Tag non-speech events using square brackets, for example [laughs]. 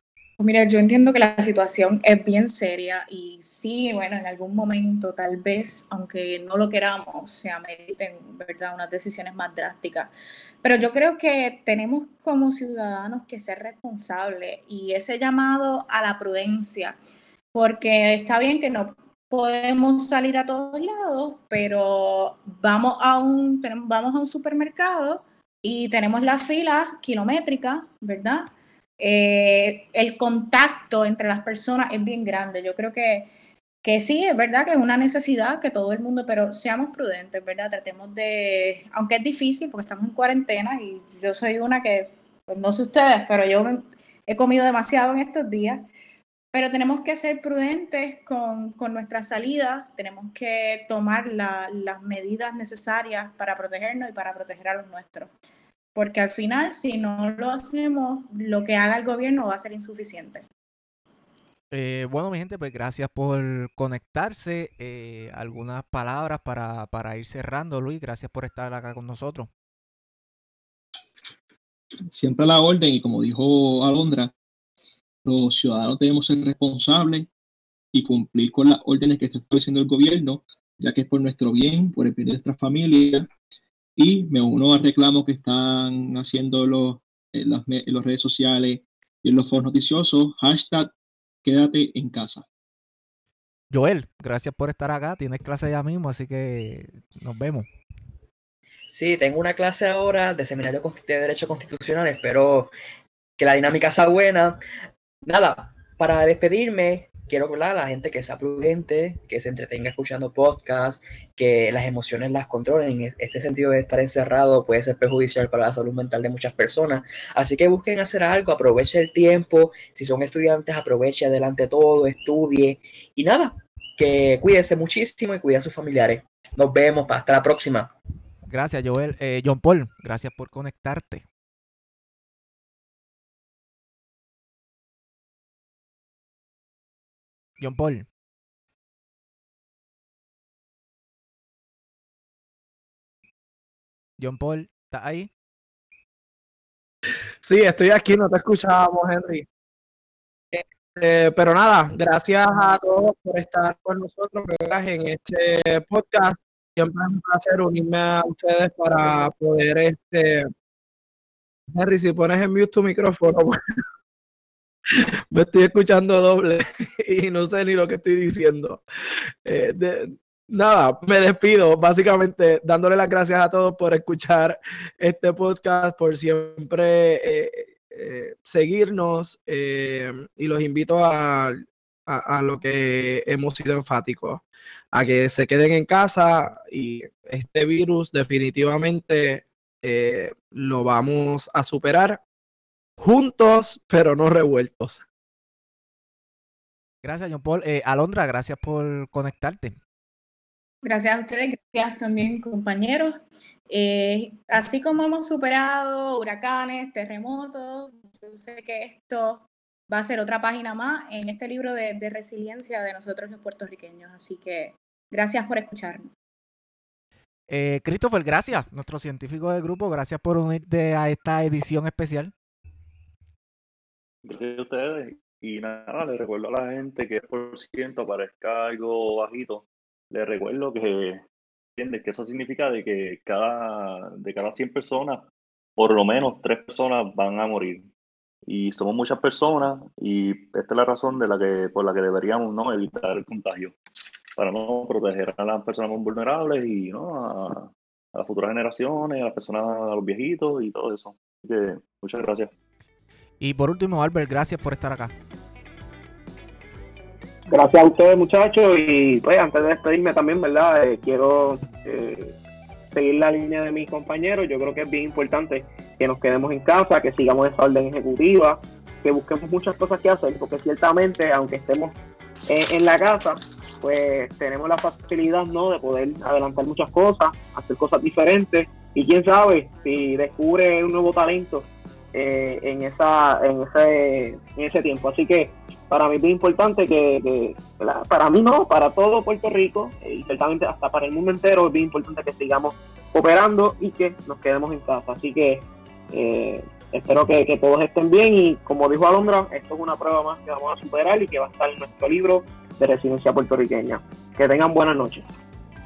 Pues mira, yo entiendo que la situación es bien seria y sí, bueno, en algún momento tal vez, aunque no lo queramos, se ameriten, ¿verdad?, unas decisiones más drásticas. Pero yo creo que tenemos como ciudadanos que ser responsables y ese llamado a la prudencia, porque está bien que no podemos salir a todos lados, pero vamos a un, vamos a un supermercado y tenemos la fila kilométrica, ¿verdad? eh, el contacto entre las personas es bien grande. Yo creo que, que sí, es verdad que es una necesidad que todo el mundo, pero seamos prudentes, ¿verdad? Tratemos de, aunque es difícil porque estamos en cuarentena y yo soy una que, pues no sé ustedes, pero yo he comido demasiado en estos días. Pero tenemos que ser prudentes con, con nuestras salidas, tenemos que tomar la, las medidas necesarias para protegernos y para proteger a los nuestros porque al final si no lo hacemos, lo que haga el gobierno va a ser insuficiente. Eh, bueno, mi gente, pues gracias por conectarse. Eh, algunas palabras para, para, ir cerrando, Luis. Gracias por estar acá con nosotros. Siempre a la orden, y como dijo Alondra, los ciudadanos debemos ser responsables y cumplir con las órdenes que está estableciendo el gobierno, ya que es por nuestro bien, por el bien de nuestra familia y me uno al reclamo que están haciendo los, en, las, en las redes sociales y en los foros noticiosos, hashtag quédate en casa. Joel, gracias por estar acá. Tienes clase ya mismo, así que nos vemos. Sí, tengo una clase ahora de seminario de Derecho Constitucional. Espero que la dinámica sea buena. Nada, para despedirme, quiero hablar a la gente que sea prudente, que se entretenga escuchando podcasts, que las emociones las controlen. Este sentido de estar encerrado puede ser perjudicial para la salud mental de muchas personas. Así que busquen hacer algo, aprovechen el tiempo. Si son estudiantes, aprovechen adelante todo, estudie. Y nada, que cuídense muchísimo y cuiden a sus familiares. Nos vemos, hasta la próxima. Gracias, Joel. Eh, John Paul, gracias por conectarte. John Paul. John Paul, ¿estás ahí? Sí, estoy aquí, no te escuchábamos, Henry. Eh, pero nada, gracias a todos por estar con nosotros ¿verdad? en este podcast. Siempre es un placer unirme a ustedes para poder, este, Henry, si pones en mute tu micrófono, [laughs] bueno, [laughs] me estoy escuchando doble [laughs] y no sé ni lo que estoy diciendo. Eh, nada, me despido, básicamente dándole las gracias a todos por escuchar este podcast, por siempre eh, eh, seguirnos y los invito a, a, lo que hemos sido enfáticos, a que se queden en casa y este virus definitivamente lo vamos a superar juntos, pero no revueltos. Gracias, John Paul. Eh, Alondra, gracias por conectarte. Gracias a ustedes, gracias también, compañeros. Eh, así como hemos superado huracanes, terremotos, yo sé que esto va a ser otra página más en este libro de, de resiliencia de nosotros los puertorriqueños. Así que gracias por escucharnos. Eh, Christopher, gracias, nuestro científico del grupo, gracias por unirte a esta edición especial. Gracias a ustedes. Y nada, les recuerdo a la gente que por ciento aparezca algo bajito. Les recuerdo que, ¿entiendes? Que eso significa de que cada, de cada 100 personas, por lo menos 3 personas van a morir. Y somos muchas personas y esta es la razón de la que, por la que deberíamos ¿no? evitar el contagio. Para no proteger a las personas más vulnerables y ¿no? a, a las futuras generaciones, a las personas, a los viejitos y todo eso. Así que muchas gracias. Y por último, Albert, gracias por estar acá. Gracias a ustedes, muchachos. Y pues, antes de despedirme también, ¿verdad? Eh, quiero eh, seguir la línea de mis compañeros. Yo creo que es bien importante que nos quedemos en casa, que sigamos esa orden ejecutiva, que busquemos muchas cosas que hacer, porque ciertamente, aunque estemos en, en la casa, pues tenemos la facilidad ¿no? de poder adelantar muchas cosas, hacer cosas diferentes y quién sabe si descubre un nuevo talento eh, en esa en ese, en ese tiempo. Así que para mí es bien importante que, para mí no, para todo Puerto Rico eh, y ciertamente hasta para el mundo entero es bien importante que sigamos operando y que nos quedemos en casa. Así que eh, espero que, que todos estén bien y como dijo Alondra, esto es una prueba más que vamos a superar y que va a estar en nuestro libro de residencia puertorriqueña. Que tengan buenas noches.